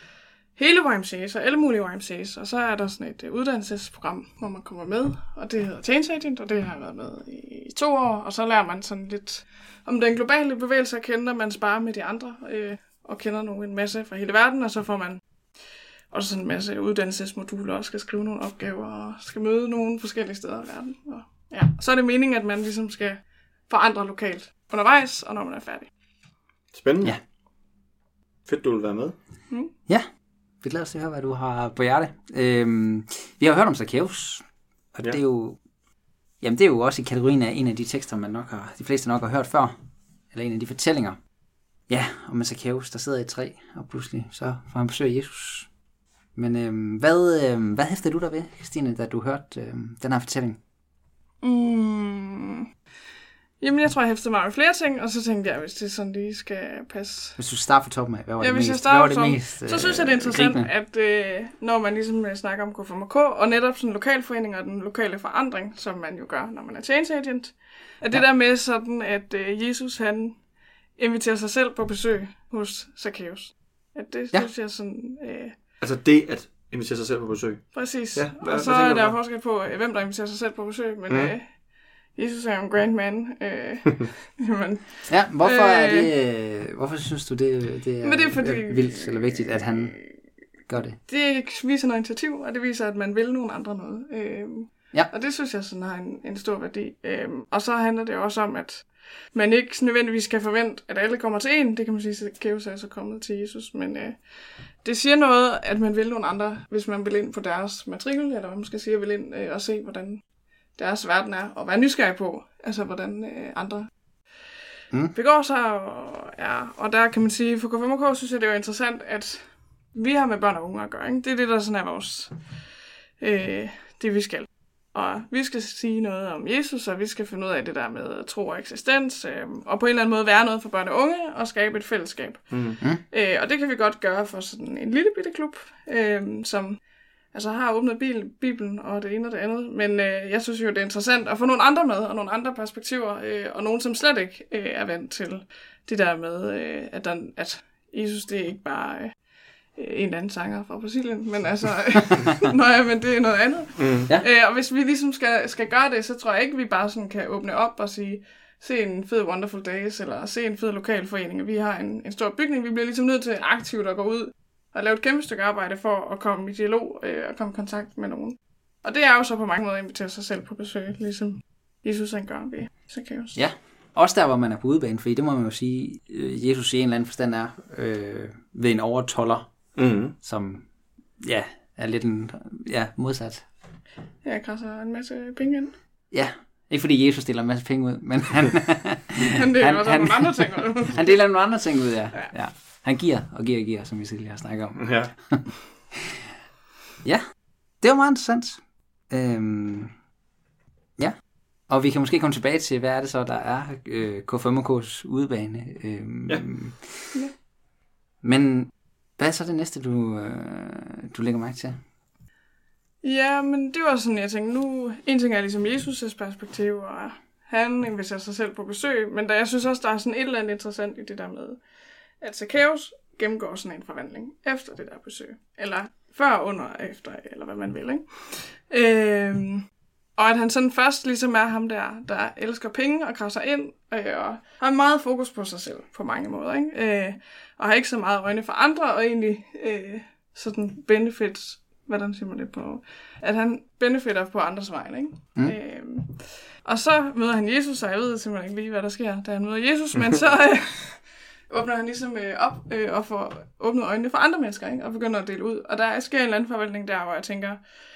hele YMCA, så alle mulige YMCA's. Og så er der sådan et øh, uddannelsesprogram, hvor man kommer med, og det hedder Change Agent, og det har jeg været med i, to år. Og så lærer man sådan lidt om den globale bevægelse at kende, og man sparer med de andre, øh, og kender nu en masse fra hele verden, og så får man også sådan en masse uddannelsesmoduler, og skal skrive nogle opgaver, og skal møde nogle forskellige steder i verden. Og, ja. og så er det meningen, at man ligesom skal forandre lokalt undervejs, og når man er færdig. Spændende. Ja. Fedt, du vil være med. Ja, vi glæder os til at høre, hvad du har på hjerte. Øhm, vi har jo hørt om Zacchaeus, og Ja. det er jo... Jamen, det er jo også i kategorien af en af de tekster, man nok har, de fleste nok har hørt før. Eller en af de fortællinger. Ja, om en Zacchaeus, der sidder i et træ, og pludselig så får han besøg af Jesus. Men øhm, hvad, øhm, hvad hæftede du der ved, Christine, da du hørte øhm, den her fortælling? Mm. Jamen, jeg tror, jeg hæftede mig med flere ting, og så tænkte jeg, hvis det sådan lige skal passe Hvis du starter fra toppen af, hvad var Ja, det hvis jeg mest, starter hvad var det mest så synes jeg, det er øh, interessant, gribende? at øh, når man ligesom øh, snakker om KFMK, og netop sådan lokalforening og den lokale forandring, som man jo gør, når man er change agent, at det Ja. der med sådan, at øh, Jesus han inviterer sig selv på besøg hos Zacchaeus. At det Ja. synes jeg sådan, øh, Altså det at invitere sig selv på besøg. præcis. Ja, hvad- og så hvad er der forskel på, øh, hvem der inviterer sig selv på besøg, men Mm. øh, Jesus er jo en grand man. Øh, jamen, Ja, hvorfor er Øh. det, øh, hvorfor synes du, det, det er, Men det er fordi- øh, vildt eller vigtigt, at han gør det? det viser noget initiativ, og det viser, at man vil nogle andre noget. Øhm, Ja. Og det synes jeg sådan har en, en stor værdi. Øhm, og så handler det også om, at man ikke nødvendigvis skal forvente, at alle kommer til en. Det kan man sige, at Kæves er så kommet til Jesus. Men øh, det siger noget, at man vil nogle andre, hvis man vil ind på deres matrikel, eller hvad man skal sige, vil ind øh, og se, hvordan deres verden er, og være nysgerrig på, altså hvordan øh, andre Mm. begår sig. Og, ja, og der kan man sige, for K5K synes jeg, det er jo interessant, at vi har med børn og unge at gøre. Ikke? Det er det, der sådan er vores, øh, det vi skal. Og vi skal sige noget om Jesus, og vi skal finde ud af det der med tro og eksistens, øh, og på en eller anden måde være noget for børn og unge, og skabe et fællesskab. Mm. Øh, og det kan vi godt gøre for sådan en lille bitte klub, øh, som altså har åbnet bil, Bibelen og det ene og det andet. Men øh, jeg synes jo, det er interessant at få nogle andre med, og nogle andre perspektiver, øh, og nogen, som slet ikke øh, er vant til det der med, øh, at, der, at Jesus, det er ikke bare øh, en eller anden sanger fra Brasilien, men altså, nej, men det er noget andet. Mm. Ja. Øh, og hvis vi ligesom skal, skal gøre det, så tror jeg ikke, vi bare sådan kan åbne op og sige, se en fed Wonderful Days, eller se en fed lokalforening. Vi har en, en stor bygning, vi bliver ligesom nødt til aktivt at gå ud og lave et kæmpe stykke arbejde for at komme i dialog øh, og komme i kontakt med nogen. Og det er jo så på mange måder at invitere sig selv på besøg, ligesom Jesus han gør ved Zacchaeus. Ja, også der, hvor man er på udebane, fordi det må man jo sige, øh, Jesus i en eller anden forstand er øh, ved en overtoller, Mm. som ja, er lidt en ja, modsat. Jeg krasser en masse penge ind. Ja, ikke fordi Jesus deler en masse penge ud, men han, Men det er Han- også han- nogle andre ting. han deler nogle andre ting ud, ja. ja. Han giver og giver og giver, som vi tidligere har snakket om. Ja. Ja, det var meget interessant. Øhm, ja, og vi kan måske komme tilbage til, hvad er det så, der er øh, K5K's udebane. Øhm, Ja. Men hvad er så det næste, du, øh, du lægger mærke til? Ja, men det var sådan, jeg tænkte, nu, en ting er ligesom Jesus' perspektiv, og han inviterer sig selv på besøg, men der, jeg synes også, der er sådan et eller andet interessant i det der med, at Zacchaeus gennemgår sådan en forvandling efter det der besøg. Eller før, under, efter, eller hvad man vil, ikke? Øhm, og at han sådan først ligesom er ham der, der elsker penge og krasser ind, øh, og har meget fokus på sig selv på mange måder, ikke? Øh, og har ikke så meget øjne for andre, og egentlig øh, sådan benefits, hvordan siger man det på, at han benefitter på andres vegne, ikke? Mm. Øhm, og så møder han Jesus, og jeg ved simpelthen ikke lige, hvad der sker, da han møder Jesus, men så øh, åbner han ligesom øh, op øh, og får åbnet øjnene for andre mennesker, ikke? og begynder at dele ud. Og der sker en eller anden der, hvor jeg tænker,